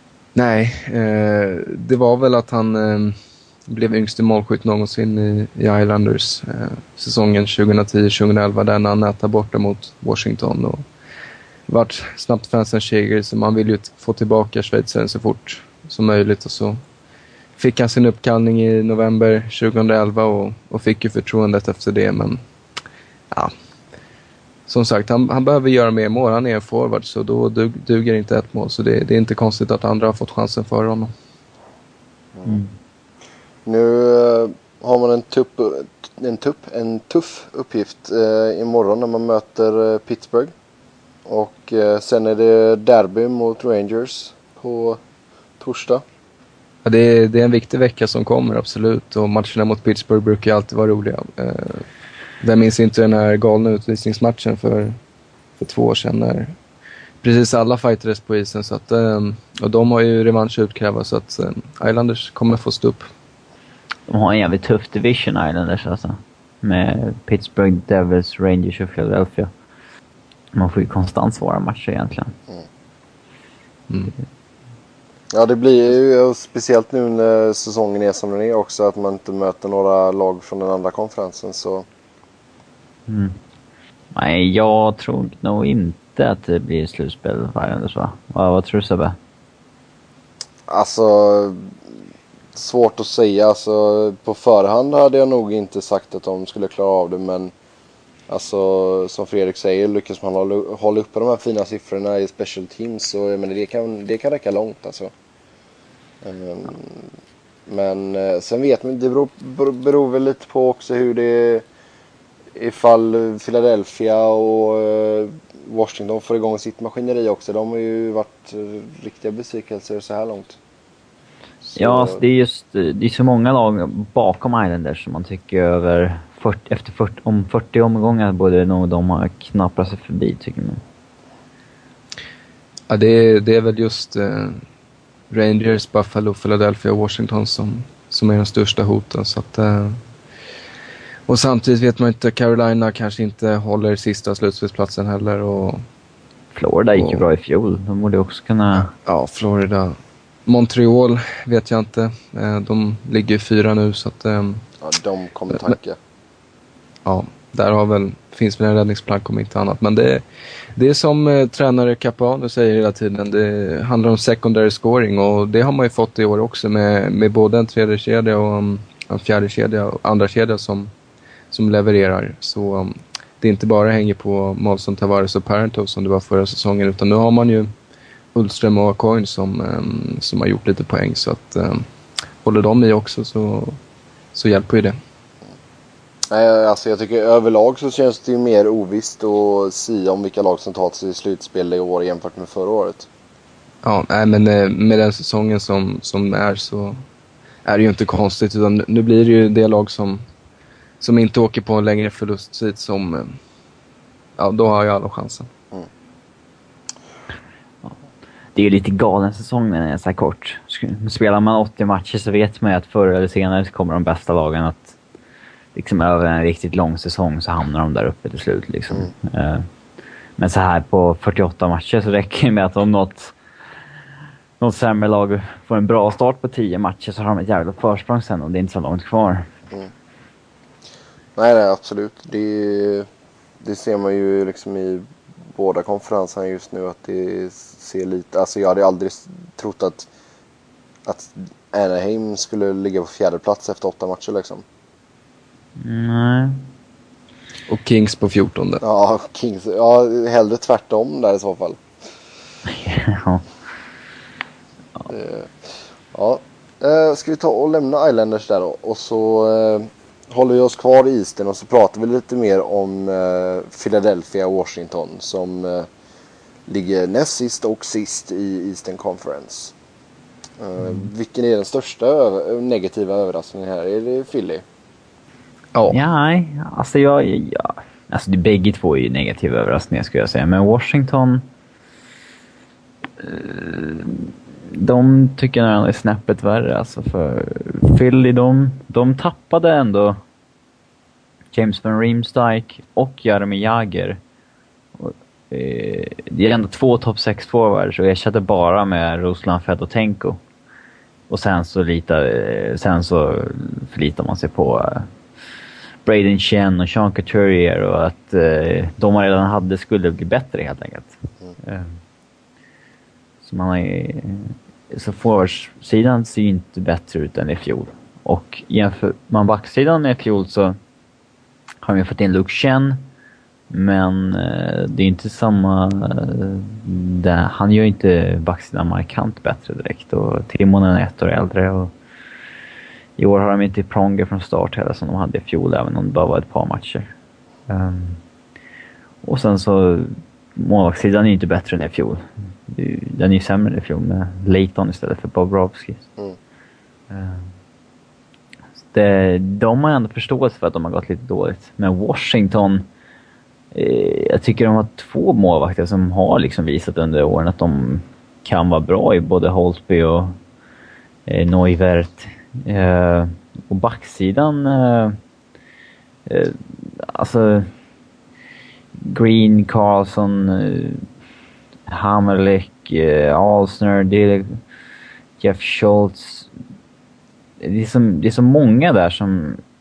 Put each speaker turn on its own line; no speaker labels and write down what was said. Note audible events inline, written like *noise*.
Nej, eh, det var väl att han eh, blev yngste målskytt någonsin i, i Islanders eh, säsongen 2010-2011 där han nätade borta mot Washington. Och vart snabbt fansen seger så man vill ju få tillbaka schweizaren så fort som möjligt och så fick han sin uppkallning i november 2011 och, och fick ju förtroendet efter det men ja, som sagt, han, han behöver göra mer mål. Han är en forward så då dug, duger inte ett mål. Så det, det, är inte konstigt att andra har fått chansen före honom.
Mm. Nu äh, har man en, tupp, en, tupp, en tuff uppgift äh, imorgon när man möter äh, Pittsburgh. Och äh, sen är det derby mot Rangers på torsdag.
Ja, det, är, det är en viktig vecka som kommer, absolut. Och matcherna mot Pittsburgh brukar alltid vara roliga. Vem minns inte den här galna utvisningsmatchen för, för två år sedan när precis alla fightades på isen. Så att, ehm, och de har ju revansch att utkräva så att ehm, Islanders kommer få stå upp.
De har en jävligt tuff division Islanders alltså. Med Pittsburgh, Devils, Rangers och Philadelphia. Man får ju konstant svåra matcher egentligen. Mm.
Mm. Ja, det blir ju speciellt nu när säsongen är som den är också att man inte möter några lag från den andra konferensen så
Mm. Nej, jag tror nog inte att det blir slutspel för Islanders va? Vad, vad tror du Sebbe?
Alltså, svårt att säga. Alltså, på förhand hade jag nog inte sagt att de skulle klara av det men Alltså som Fredrik säger, lyckas man hålla, hålla uppe de här fina siffrorna i special teams så men det, kan, det kan räcka långt alltså. Um, men eh, sen vet man, det beror, beror väl lite på också hur det ifall Philadelphia och eh, Washington får igång sitt maskineri också. De har ju varit eh, riktiga besvikelser så här långt.
Så... Ja, alltså, det är just det är så många lag bakom Islanders som man tycker över 40, efter 40, om 40 omgångar borde nog de ha knaprat sig förbi tycker man.
Ja, det är, det är väl just eh, Rangers, Buffalo, Philadelphia och Washington som, som är de största hoten. Så att, eh, och samtidigt vet man inte, Carolina kanske inte håller sista slutspelsplatsen heller. Och,
Florida gick ju bra i fjol. De borde också kunna...
Ja, Florida. Montreal vet jag inte. Eh, de ligger fyra nu så att...
Ehm, ja, de kommer tacka.
Ja, där har väl finns väl en räddningsplank om inte annat. Men det, det är som eh, tränare Capuano säger hela tiden, det handlar om secondary scoring och det har man ju fått i år också med, med både en tredje kedja och en fjärde kedja och andra kedja som, som levererar. Så um, det inte bara hänger på Molson Tavares och Parentov som det var förra säsongen utan nu har man ju Ullström och Coin som, um, som har gjort lite poäng så att um, håller de i också så, så hjälper ju det.
Nej, alltså jag tycker överlag så känns det ju mer ovisst att sia om vilka lag som tar sig till slutspel i år jämfört med förra året.
Ja, nej, men eh, med den säsongen som, som är så är det ju inte konstigt. Utan nu blir det ju det lag som, som inte åker på en längre förlustsvit som... eh, Ja, då har ju alla chansen.
Det är ju lite galen säsong när den är så här kort. Spelar man 80 matcher så vet man ju att förr eller senare så kommer de bästa lagen att liksom över en riktigt lång säsong så hamnar de där uppe till slut. Liksom. Eh, Men så här på 48 matcher så räcker det med att om något, något sämre lag får en bra start på 10 matcher så har de ett jävla försprång sen och det är inte så långt kvar.
Nej, nej absolut. Det, det ser man ju liksom i båda konferenserna just nu att det ser lite... Alltså jag hade aldrig trott att, att Anaheim skulle ligga på fjärde plats efter åtta matcher liksom.
Nej.
Och Kings på 14.
Ja, Kings, ja hellre tvärtom där i så fall. *laughs*
Ja.
Eh, Ja, eh, ska vi ta och lämna Islanders där då och så eh, håller vi oss kvar i Eastern och så pratar vi lite mer om eh, Philadelphia och Washington som eh, ligger näst sist och sist i Eastern Conference. Eh, Vilken är den största över- negativa överraskningen här? Är det Philly?
Ja.
Nej, alltså jag... Ja, alltså det, bägge två är ju negativa överraskningar skulle jag säga. Men Washington... eh, De tycker jag är snäppet värre alltså för Philly de, de tappade ändå James van Riemsdyk och Jaromir Jagr. Eh, Det är ändå två topp 6 forwards och jag ersatte bara med Ruslan Fedotenko. Och sen så, litar, eh, sen så förlitar man sig på eh, Braden Chen och Sean Couturier och att eh, de man redan hade skulle bli bättre helt enkelt. Eh, så man har ju, så forwardsidan ser ju inte bättre ut än i fjol. Och jämför man backsidan med i fjol så har de ju fått in Luke Chen. Men eh, det är inte samma... Eh, Där. han gör inte backsidan markant bättre direkt och Timonen är ett år äldre. Och, i år har de inte Pronger från start heller som de hade i fjol, även om det bara var ett par matcher. Um, och sen så, målvaktssidan är ju inte bättre än i fjol. Den är ju sämre i fjol med Leighton istället för Bobrovski.
Mm.
Så det, de har ändå förståelse för att de har gått lite dåligt. Men Washington, eh, jag tycker de har två målvakter som har liksom visat under åren att de kan vara bra i både Holtby och eh, Neuvert. Eh, och backsidan, eh, eh, alltså Green, Carlson, eh, Hammerlick, eh, Alsner, är Jeff Schultz. Det är, som, det är så många där som